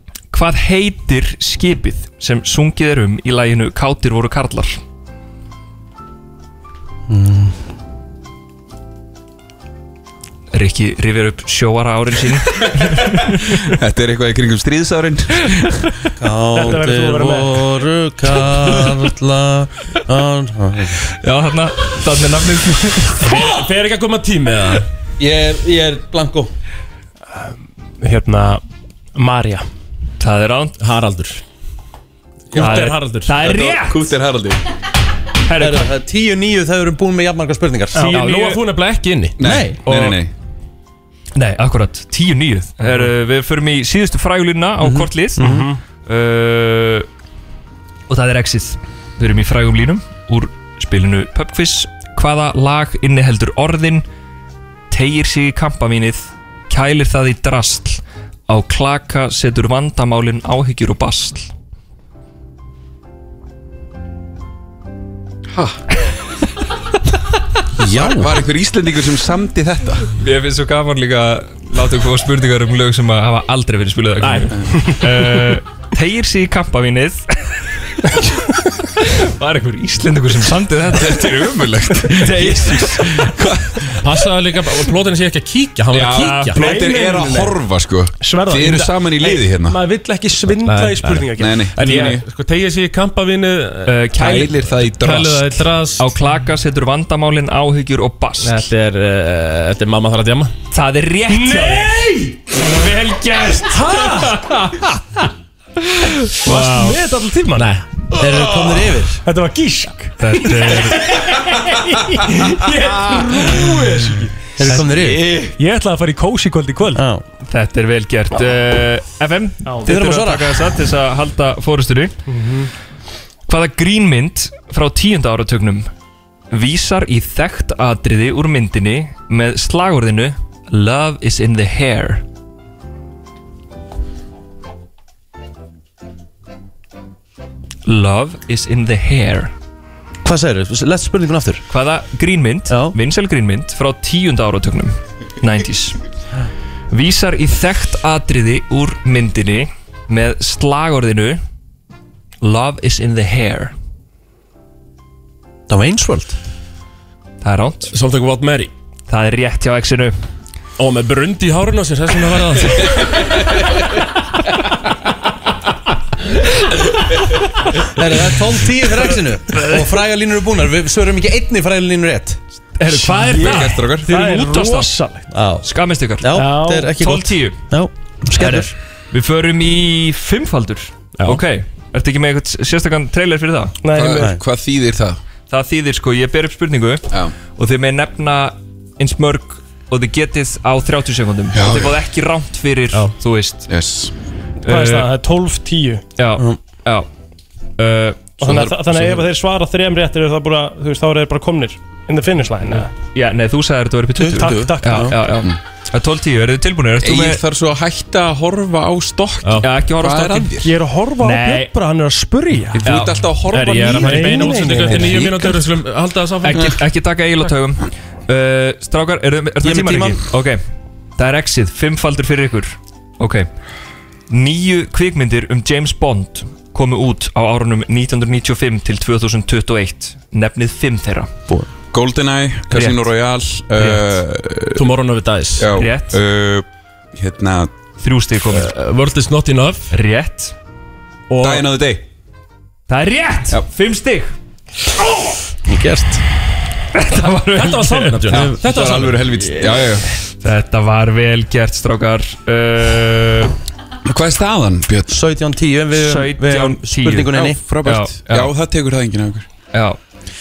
Hvað heitir skipið sem sungið er um í læginu Kátir voru karlar? Rikki rifjar upp sjóara árin sín Þetta er eitthvað í kringum stríðsárin verður þú að Kátir vera með. voru karla án- Já, þarna, þarna er nafnið Fer ekki að koma tími eða? Ég ég er blanko Hérna, Marja Það er án Haraldur Það Kúter er- Haraldur Það er rétt Kúttir Haraldi Herru, Það er 10-9 þegar við erum búin með jafnmarga spurningar Já, nú var þú nefnilega ekki inni Nei, Og- nei, nei, nei. Nei, akkurat, 10-9 uh, Við förum í síðustu frægulínuna á kort lið uh, Og það er exit Við erum í frægum línum úr spilinu Pubquiz Hvaða lag inniheldur orðin Tegir sig í kampamínið Kælir það í drastl Á klaka setur vandamálin áhyggjur og bastl Já. Var einhver Íslendingur sem samdi þetta? Ég finnst svo gaman líka að láta okkur spurningar um lög sem að hafa aldrei verið spiluð Nei Tegir Eh, sig í kampavínið Var einhver Íslendingur sem samdi þetta Þetta er ömulegt Tegir sig Passaðu líka, og plótin sé ekki að kíkja Hann var að kíkja Plóter Nei, nei, er að nei, nei. horfa sko Sverða, Þið eru saman í liði hérna Maður vill ekki svindla Nei, í spurninga Nei, nei En ég, sko, tegja sig í kampavinu uh, Kælir það í Kæliða drast í drast Eh, Á klaka setur vandamálin áhyggjur og bast Þetta er, uh, þetta er mamma þarf að djama Það er rétt Nei Vel gert Varst með þetta allir tíma? Nei Erum við komin yfir? Þetta var gísk Þetta er Erum við komin yfir? Ég ætlaði að fara í kósi kvöld í kvöld Já Þetta er vel gert uh, FM, þið Við þurfum að þurfum að svara. Mhm. taka þess að til þess að halda fórustunni Hvaða grínmynd frá tíunda áratögnum vísar í þekkt atriði úr myndinni með slagurðinu Love is in the hair Love is in the hair Hvað segir þú? Lest spurningun aftur Hvaða grínmynd, Já. vinsæl grínmynd frá tíunda áratögnum 90s Vísar í þekkt atriði úr myndinni með slagorðinu Love is in the hair Það var einsvöld Það er ránt Svolítið ekki What Mary Það er rétt hjá X-inu Og með brundi í hárun á sér, þess vegna var það Það er 12-10 fyrir exinu Og frægalínur eru búnar Við sögurum ekki einni frægalínur rétt Heru, Hvað er Vel það? gert drakar Þið eru út á stað rosalegt Já Skamist ykkur Já, þetta er ekki gott 12-10 Já, skellur Við förum í fimmfaldur Ok, ertu ekki með eitthvað sérstakann trailer fyrir það? Nei, Hvað- nei. Hvað þýðir það? Það þýðir sko, ég ber upp spurningu Já. og þið með nefna eins mörg og þið getið á 30 sekundum Já, og þið já. fáð ekki rámt fyrir, þú veist Yes hvað er það? Það er 12-10 Já, já uh, Og Þannig að þannig að ef þeir svara þrejum réttir er það bara, þú veist, þá eru þeir bara komnir in the finish line eða? Já, nei, þú sagðir þetta var upp í 20 Takk, takk Já, já, já Það er 12-10, eru þið tilbúinir? Ertu Ég með, þarf svo að hætta að horfa á stokk já, ekki horfa á Hvað er að stokkin þér? Ég er að horfa á Nei. Björn bara, hann er að spurja Þú ert alltaf að Er horfa ég er að fara í Nei, beina nei, útsendingu nei, eftir nei. nýju mínútur Við skulum halda það sáfram ekki, ekki taka eigilatagum uh, Strákar, eru þið Ég er er með með tíman ekki? Ok, það er exið, fimmfaldur fyrir ykkur Ok Nýju kvikmyndir um James Bond komu út á árunum 1995 til 2021 Nefnið fimm þeirra GoldenEye, Casino Royale uh, Tomorrow Never Dies já, Rétt. uh, Hérna Þrjú stig komið Uh, World is not enough Rétt Og Dying of the Day Það er rétt! Já. Fimm stig Gert Þetta var samvinna, Jón Þetta var samvinna alveg helvít Já, já, já Þetta var vel gert strákar uh, Hvað er staðan, Björn? 17-10 Við 17-10. spurningun enni frábært Já, já. já. það tekur það enginn af ykkur Já